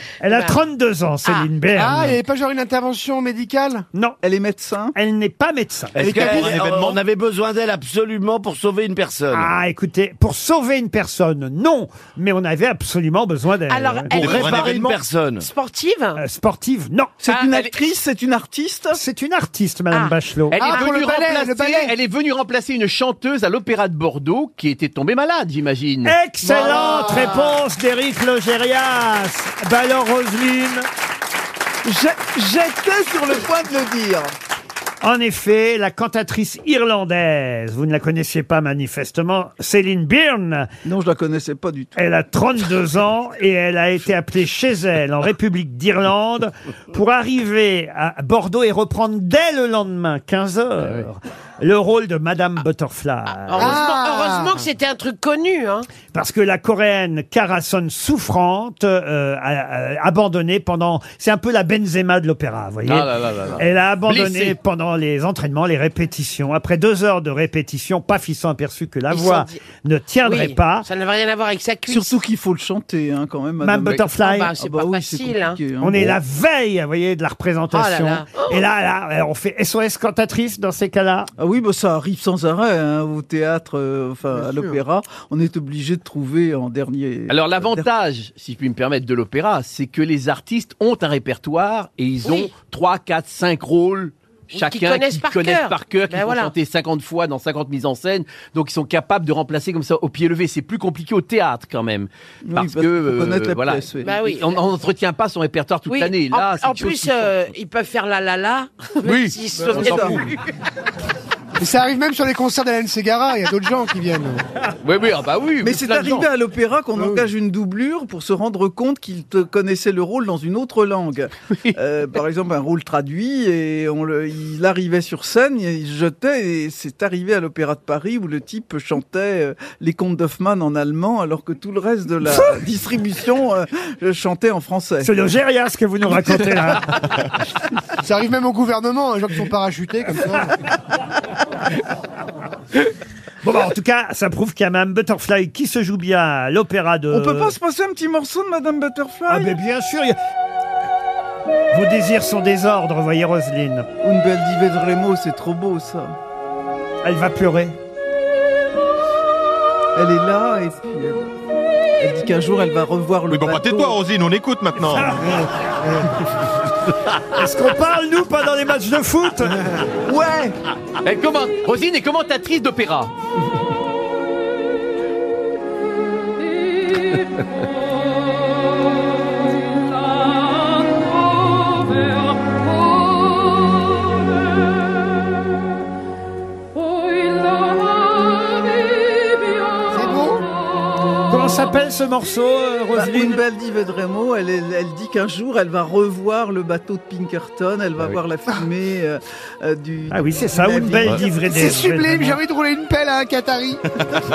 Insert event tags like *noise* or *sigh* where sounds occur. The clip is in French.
Elle a 32 ans, Céline Bern. Ah, elle n'est pas genre une intervention médicale Non. Elle est médecin Elle n'est pas médecin. Est-ce Et qu'elle- Camille- on- on avait besoin d'elle absolument pour sauver une personne. Ah, écoutez, pour sauver une personne, non, mais on avait absolument besoin d'elle. Alors, Pour elle est- réparer une personne. Sportive Euh, Sportive, non. C'est une actrice, *laughs* c'est une artiste Ah. C'est une artiste, Madame Bachelot. Ah, Elle, est venue remplacer, elle est venue remplacer une chanteuse à l'Opéra de Bordeaux qui était tombée malade, j'imagine. Excellente réponse d'Éric Logérias. Bah alors, Roselyne. J'étais sur le point de le dire. En effet, la cantatrice irlandaise, vous ne la connaissiez pas manifestement, Céline Byrne. Non, je la connaissais pas du tout. Elle a 32 ans et elle a été appelée chez elle, en République d'Irlande, pour arriver à Bordeaux et reprendre dès le lendemain, 15 Ah heures, le rôle de Madame Butterfly. Heureusement, Ah. heureusement que c'était un truc connu. Hein. parce que la coréenne Carason souffrante euh, a, a abandonné pendant c'est un peu la Benzema de l'opéra vous voyez Ah là là là là. elle a abandonné Blessée. pendant les entraînements les répétitions après deux heures de répétition pafissant aperçu que la Ils voix sont dit- ne tiendrait Oui, pas Ça n'avait rien à voir avec sa cuisse. Surtout qu'il faut le chanter hein, quand même. Madame Butterfly. Ah bah, c'est Ah pas bah oui, c'est facile. hein. compliqué, hein. on est Bon. la veille vous voyez de la représentation Oh là là. et là, là on fait SOS cantatrice dans ces cas-là Ah oui, bah ça arrive sans arrêt hein, au théâtre, euh, enfin à sûr. l'opéra. On est obligé de trouver en dernier. Alors l'avantage, si je puis me permettre, de l'opéra, c'est que les artistes ont un répertoire et ils ont Oui. 3, 4, 5 rôles. Qu'ils Chacun connaissent qu'ils par connaissent cœur. par cœur, qui Ben vont voilà. chanter 50 fois dans 50 mises en scène, donc ils sont capables de remplacer comme ça au pied levé. C'est plus compliqué au théâtre quand même, parce parce que euh, qu'il faut connaître la voilà, pièce, oui. Bah oui. on on n'entretient pas son répertoire toute Oui, l'année. en- Là, c'est en, quelque chose plus, qui- euh, ils peuvent faire la la la. même Oui, *laughs* Bah, s'ils se on souviennent s'en fout. plus. Et ça arrive même sur les concerts d'Alain Segara, il y a d'autres gens qui viennent. Oui, oui, ah bah oui. Mais oui, c'est plein de gens. arrivé à l'opéra qu'on engage une doublure pour se rendre compte qu'il te connaissait le rôle dans une autre langue. Euh, par exemple, un rôle traduit et on le, il arrivait sur scène, il se jetait et c'est arrivé à l'opéra de Paris où le type chantait euh, les contes d'Hoffmann en allemand alors que tout le reste *laughs* de la distribution euh, chantait en français. c'est le Gérias que vous nous racontez *laughs* là Ça arrive même au gouvernement, hein, les gens qui sont parachutés comme ça. bon bah, en tout cas ça prouve qu'il y a Madame Butterfly qui se joue bien à l'opéra de On peut pas se passer un petit morceau de Madame Butterfly Ah, mais bien sûr. il y a- Vos désirs sont des ordres, voyez Roselyne. Une belle diva de Remo, c'est trop beau ça. Elle va pleurer. Elle est là et puis elle, elle dit qu'un jour elle va revoir le. Oui, bon, bah, bateau. tais-toi, Rosine, on écoute maintenant. Ah, Est-ce qu'on parle, nous, pendant les matchs de *laughs* foot Ouais Elle commente- Eh, Rosine est commentatrice d'opéra. Comment s'appelle ce morceau, euh, Bah, Roselyne une belle diva de Remo, elle, elle- elle dit qu'un jour elle va revoir le bateau de Pinkerton, elle Ah va voir la fumée euh, euh, du. Ah oui, c'est ça, du une navire. belle divrée C'est *laughs* sublime, j'ai envie de rouler une pelle à un Qatari. *laughs*